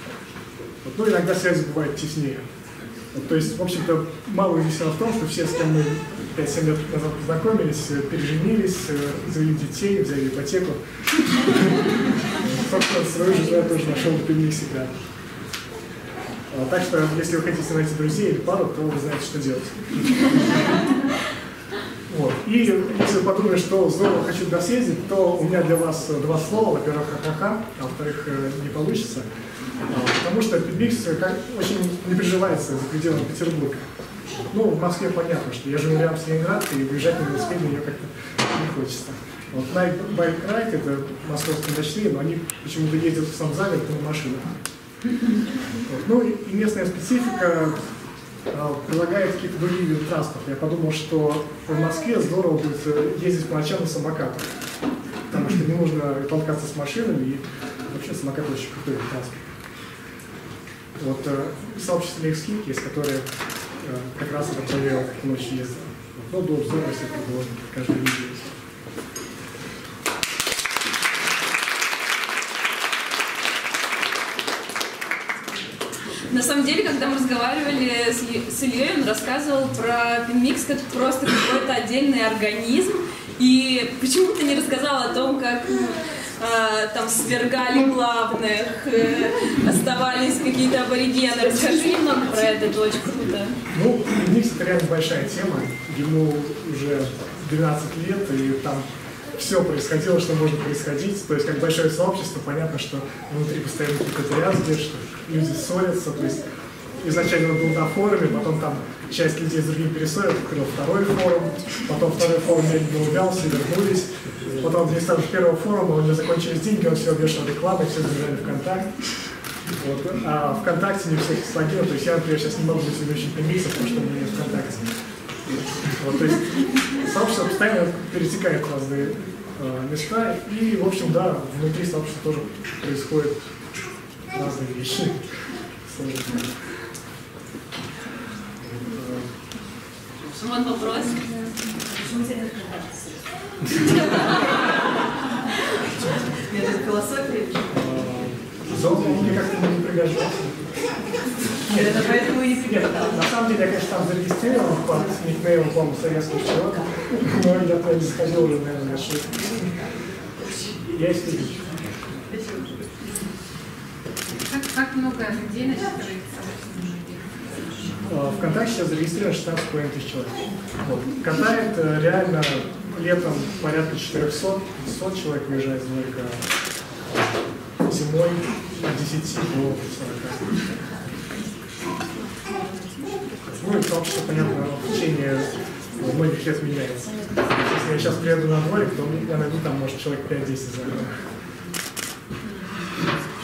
Вот. Ну, иногда связи бывают теснее. Вот, то есть, в общем-то, мало весело в том, что все, с кем мы 5-7 лет назад познакомились, переженились, завели детей, взяли ипотеку. Собственно, свою жизнь я тоже нашел в Пемиксе, да. Так что, если вы хотите найти друзей или пару, то вы знаете, что делать. И если вы подумали, что здорово хочу туда съездить, то у меня для вас два слова. Во-первых, ха-ха-ха, а во-вторых, э, не получится. А, потому что Пибикс очень не приживается за пределами Петербурга. Ну, в Москве понятно, что я живу рядом с Ленинградкой, и выезжать на велосипеде мне как-то не хочется. Вот Bike Ride, это московские ночные, но они почему-то ездят в сам загород на машинах. Вот. Ну и местная специфика а, прилагает какие-то другие виды транспорта. Я подумал, что в Москве здорово будет э, ездить по ночам на самокатах, потому что не нужно толкаться с машинами, и вообще самокат очень крутой вид транспорта. Вот э, сообщество Лексхик есть, которое э, как раз это проверил, как ночью ездил. Вот, но до обзора, если это было каждый видео. На самом деле, когда мы разговаривали с, с Ильей, он рассказывал про Пимикс как просто какой-то отдельный организм. И почему ты не рассказал о том, как э, там свергали главных, э, оставались какие-то аборигены. Расскажи немного про это, это очень круто. Ну, Пимикс это реально большая тема. Ему уже 12 лет, и там все происходило, что может происходить. То есть, как большое сообщество, понятно, что внутри постоянно какой-то рязги, что люди ссорятся. То есть, изначально он был на форуме, потом там часть людей с другим перессорил, открыл второй форум, потом второй форум медленно увялся, вернулись. Потом администратор первого форума, у него закончились деньги, он все обвешал рекламой, все забежали ВКонтакте. Вот. А ВКонтакте не всех слогинов, то есть я, например, сейчас не могу быть ведущим комиссией, потому что у меня нет ВКонтакте. Вот, то есть сообщество постоянно перетекает в разные э, места, и, в общем, да, внутри сообщества тоже происходят разные вещи. Вот вопрос. Метод философии. Золото мне как-то не пригождался. Нет, это поэтому и не Нет, на самом деле я, конечно, там зарегистрирован под никнеймом, по-моему, советского человека, но я туда не сходил уже, наверное, шесть. Я истеричен. Как, как много людей на строится? ВКонтакте сейчас зарегистрировано 16,5 тысяч человек. Вот. Катает реально летом порядка 400 500 человек уезжает из Норика. Зимой от 10 до 40. И сообщество, понятно, в течение многих лет меняется. Если я сейчас приеду на дворик, то я найду там, может, человек 5-10 за это.